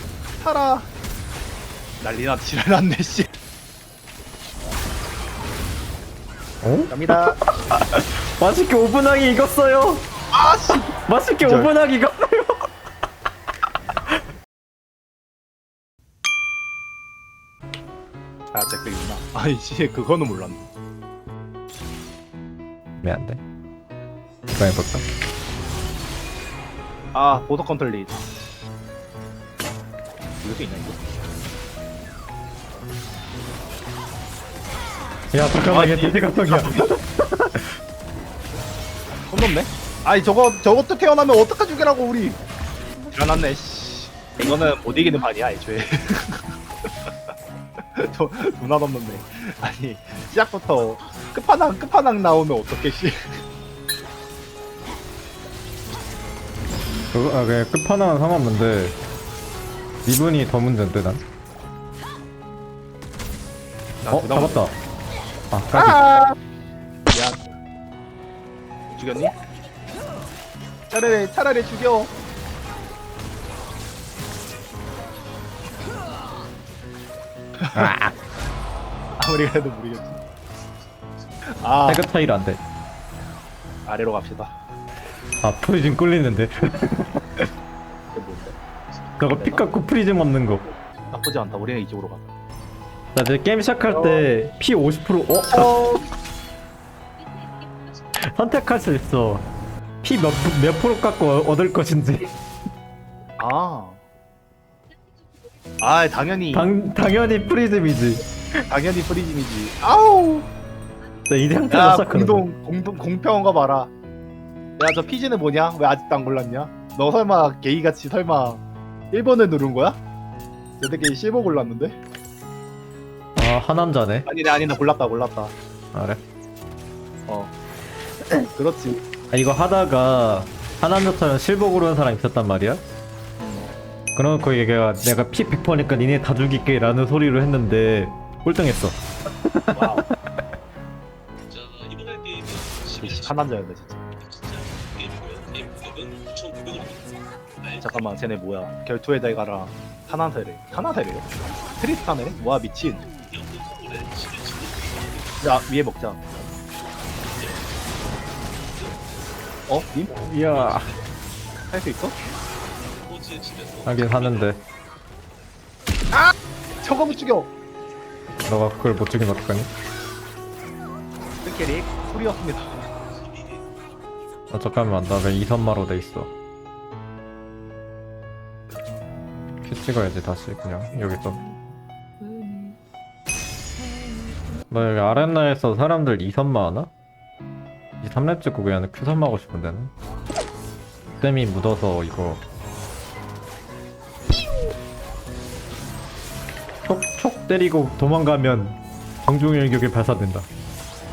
살아 난리나 지랄났네 씨 어? 갑니다 맛있게 오분하게 익었어요. 아씨 맛있게. 오분하게 익었어요. 아 잭백이구나 아이씨 그거는 몰랐네 왜안 돼? 이거 해볼까? 아 보석 컨트롤 이것도 있나 이거? 야 잠깐만 아, 이- 돼지 감성이야. 손 넘네 아이 저거 저것도 태어나면 어떡하 죽이라고 우리. 일어났네 씨. 이거는 못 이기는 판이야 애초에. 저 누나 넘는데 아니 시작부터 끝판왕 끝판왕 나오면 어떡해 씨. 그거 아 그냥 끝판왕은 상관없는데 리븐이 더 문제인데 난. 나어 잡았다. 아 까비. 아 미안 죽였니? 차라리 차라리 죽여 아, 아무리 그래도 모르겠지 아 태급 차이로 안 돼. 아래로 갑시다 아 프리즘 꿀리는데. 저거 피 깎고 프리즘 얻는 거. 나쁘지 않다 우리는 이쪽으로 가자 나 이제 게임 시작할 때 피 50% 어? 어 선택할 수 있어. 피 몇 몇 프로 깎고 얻을 것인지. 아. 아, 당연히 당 당연히 프리즘이지. 당연히 프리즘이지. 아우. 나 야, 시작하는 거. 공동 공동 공평한 거 봐라. 야, 저 피지는 뭐냐? 왜 아직도 안 골랐냐? 너 설마 게이 같이 설마 1번을 누른 거야? 여태까지 실버 골랐는데? 아 하남자네. 아니네, 아니네. 골랐다, 골랐다. 아, 그래. 어. 그렇지. 아 이거 하다가 하남자처럼 실버 고르는 사람 있었단 말이야. 그러고 얘가 내가 피 100%니까 니네 다 죽일게 라는 소리로 했는데 꼴등했어. 와우. 자 이번에 게임은 한남자였네, 진짜. 진짜 잠깐만, 쟤네 뭐야? 결투의 대가랑 하나세래. 하나세래요? 트리스타네? 와, 미친. 야, 위에 먹자. 어? 님? 이야. 할 수 있어? 하긴 하는데 저거 못 죽여! 너가 그걸 못 죽이면 어떡하니? 스캐릭 풀이었습니다. 아 잠깐만 나 왜 이선마로 돼 있어? 큐 찍어야지 다시 그냥 여기서. 나 여기 아레나에서 사람들 이선마 하나? 이 3렙 찍고 그냥 큐선마 하고 싶은데 는 땜이 묻어서 이거 촉촉 때리고 도망가면 정중일격이 발사된다